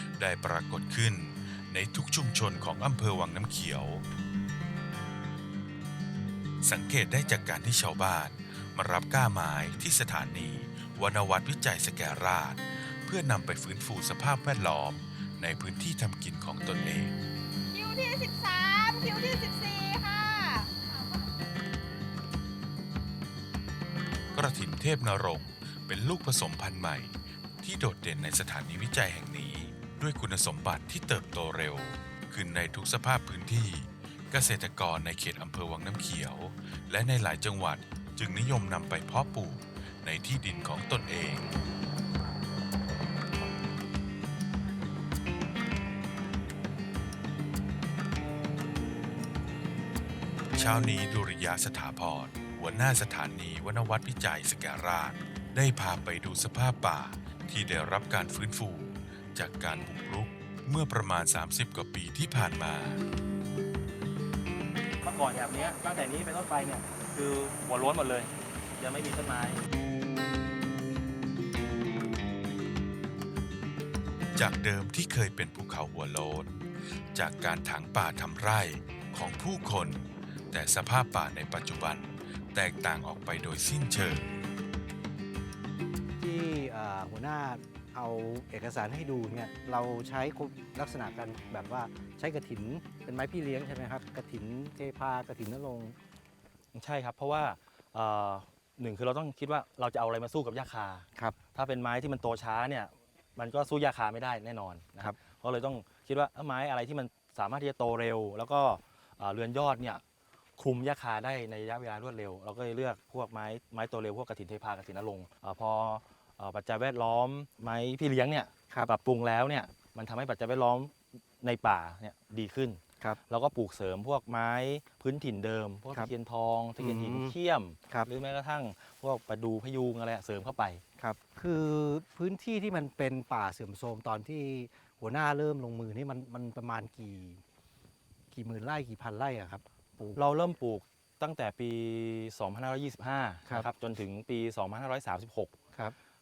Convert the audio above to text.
ได้ปรากฏขึ้นในทุกชุมชนของอำเภอวังน้ำเขียว สังเกตได้จากการที่ชาวบ้านมารับก้าไม้ที่สถานีวนวัดวิจัยสแกราช เพื่อนำไปฟื้นฟูสภาพแวดล้อมในพื้นที่ทำกินของตนเอง คิวที่ 13 คิวที่ 14 ค่ะ กระถิน เทพนรงค์เป็นลูกผสมพันธุ์ใหม่ ที่โดดเด่นในสถานีวิจัยแห่งนี้ ด้วยคุณสมบัติที่เติบโตเร็ว ขึ้นในทุกสภาพพื้นที่ เกษตรกรในเขตอำเภอวังน้ำเขียว และในหลายจังหวัดจึงนิยมนำไปเพาะปลูกในที่ดินของตนเองเช้านี้ดุริยาสถาพร หัวหน้าสถานีวนวัดวิจัยสแกราช ได้พาไปดูสภาพป่าที่ได้รับการฟื้นฟู จากการบุกรุกเมื่อประมาณ 30 กว่าปีที่ผ่านมา เมื่อก่อนแบบเนี้ยตั้งแต่นี้เป็นต้นไปเนี่ยคือหัวโล้วนหมดเลยจะไม่มีต้นไม้ จากเดิมที่เคยเป็นภูเขาหัวโลนจากการถางป่าทำไร่ของผู้คน แต่สภาพป่าในปัจจุบัน แตกต่างออกไปโดยสิ้นเชิง ที่เอ่อหัวหน้าเอาเอกสารให้ดูเนี่ยเราใช้ลักษณะกันแบบว่าใช้กระถินเป็นไม้พี่เลี้ยงใช่ไหมครับกระถินเทพากระถินนรงค์ใช่ครับ เพราะว่าเอ่อหนึ่งคือเราต้องคิดว่าเราจะเอาอะไรมาสู้กับยาคา ครับ ถ้าเป็นไม้ที่มันโตช้าเนี่ยมันก็สู้ยาคาไม่ได้แน่นอนนะครับก็เลยต้องคิดว่าเอ้าไม้อะไรที่มันสามารถที่จะโตเร็ว แล้วก็เอ่อเรือนยอดเนี่ย คลุมยาคาได้ในระยะเวลารวดเร็ว เราก็เลยเลือกพวกไม้ไม้โตเร็วพวกกระถินเทพากระถินนรงค์เอ่อพอเอ่อปัจจัยแวดล้อมไม้พี่เลี้ยงเนี่ยครับปรับปรุงแล้วเนี่ยมันทำให้ปัจจัยแวดล้อมในป่าเนี่ยดีขึ้นครับแล้วก็ปลูกเสริมพวกไม้พื้นถิ่นเดิม พวกครัตะบเคียนทองตะเคียนหินอืม เขี้ยม ครับหรือแม้กระทั่งพวกประดูพยุงอะไรอะเสริมเข้าไป ครับ คือพื้นที่ที่มันเป็นป่าเสื่อมโทรมตอนที่หัวหน้าเริ่มลงมือนี่มันมันประมาณกี่ กี่หมื่นไร่กี่พันไร่อะครับ ปลูก เราเริ่มปลูกตั้งแต่ปี 2525ครับ นะครับจนถึงปี 2536 ครับ